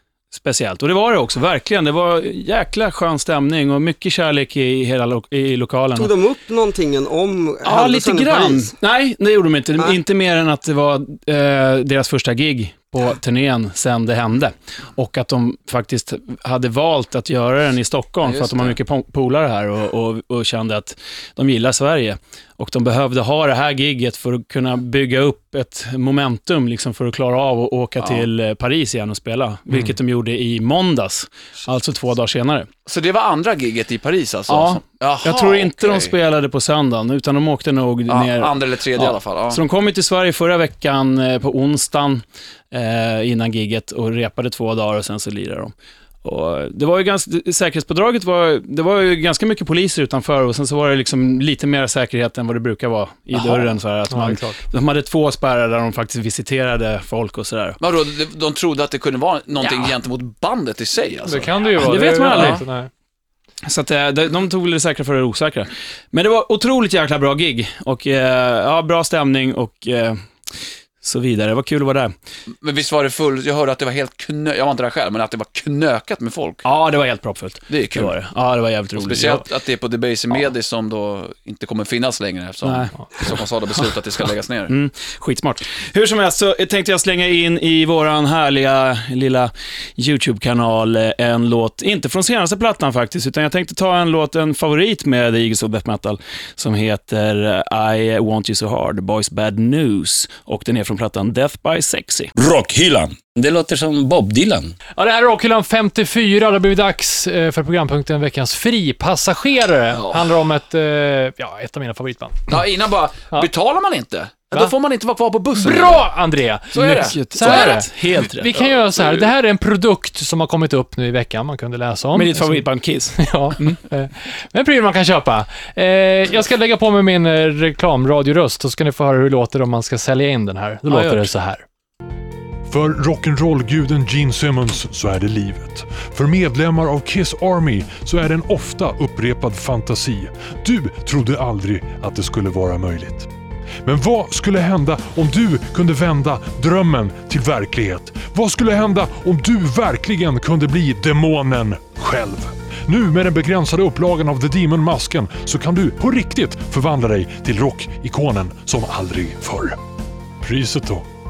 speciellt. Och det var det också, verkligen. Det var jäkla skön stämning och mycket kärlek i hela lo- i lokalen. Tog de upp någonting om Ja, lite händelsen i grann. Paris? Nej, det gjorde de inte. Nej. Inte mer än att det var eh, deras första gig på turnén sen det hände. Och att de faktiskt hade valt att göra den i Stockholm Ja, för att just de har det. mycket po- polare här och, och, och kände att de gillar Sverige. Och de behövde ha det här gigget för att kunna bygga upp ett momentum liksom för att klara av att åka Ja. Mm. till eh, Paris igen och spela. Vilket de gjorde i måndags, alltså två dagar senare. Så det var andra giget i Paris alltså? Ja. Som- Jaha, Jag tror inte okej. de spelade på söndagen, utan de åkte nog ja, ner Andra eller tredje Ja. i alla fall. Ja. Så de kom ju till Sverige förra veckan eh, på onsdagen eh, innan gigget och repade två dagar och sen så lirade de. Och eh, det var ju ganska, det- säkerhetspådraget var, det var ju ganska mycket poliser utanför och sen så var det liksom lite mer säkerhet än vad det brukar vara i Jaha. dörren. Så här, att Ja, det är man, klart. de hade två spärrar där de faktiskt visiterade folk och sådär. Vadå, de- de trodde att det kunde vara någonting gentemot bandet i sig alltså? Det kan det ju alltså vara. Det vet man vet aldrig. inte, nej. Så att, eh, de de tog väl det säkra för det osäkra. Men det var otroligt jäkla bra gig och eh, ja, bra stämning och eh, så vidare. Det var kul att vara där. Men visst var det full, jag hörde att det var helt knö, jag var inte där själv, men att det var knökat med folk. Ja, det var helt proppfullt. Det är Det kul. var det. Ja, det var jävligt roligt. Speciellt att det är på Debaser Media som då inte kommer finnas längre eftersom Nej. Stockholms stad har beslutat att det ska läggas ner. Mm, skitsmart. Hur som helst så tänkte jag slänga in i våran härliga lilla YouTube-kanal eh, en låt, inte från senaste plattan faktiskt, utan jag tänkte ta en låt, en favorit med The Eagles of Death Metal, som heter eh, I Want You So Hard, Boys Bad News, och den är från plattan Death By Sexy. Rockhyllan. Det låter som Bob Dylan. Ja, det här är Rockhyllan 54. Det har blivit dags eh, för programpunkten Veckans fripassagerare. Handlar om ett, eh, ja, ett av mina favoritband. Ja, innan bara, betalar man inte, då får man inte vara kvar på bussen. Bra, André! Så är det. Mycket- Så är det. Helt rätt. Vi kan göra så här. Det här är en produkt som har kommit upp nu i veckan. Man kunde läsa om. Med ditt favoritband Kiss. Ja. eh, En pryl man kan köpa. Eh, Jag ska lägga på mig min eh, reklamradioröst, så ska ni få höra hur det låter om man ska sälja in den här. Då låter det så här. För rock'n'roll-guden Gene Simmons så är det livet. För medlemmar av Kiss Army så är det en ofta upprepad fantasi. Du trodde aldrig att det skulle vara möjligt. Men vad skulle hända om du kunde vända drömmen till verklighet? Vad skulle hända om du verkligen kunde bli demonen själv? Nu med den begränsade upplagan av The Demon Masken så kan du på riktigt förvandla dig till rockikonen som aldrig förr. Priset då?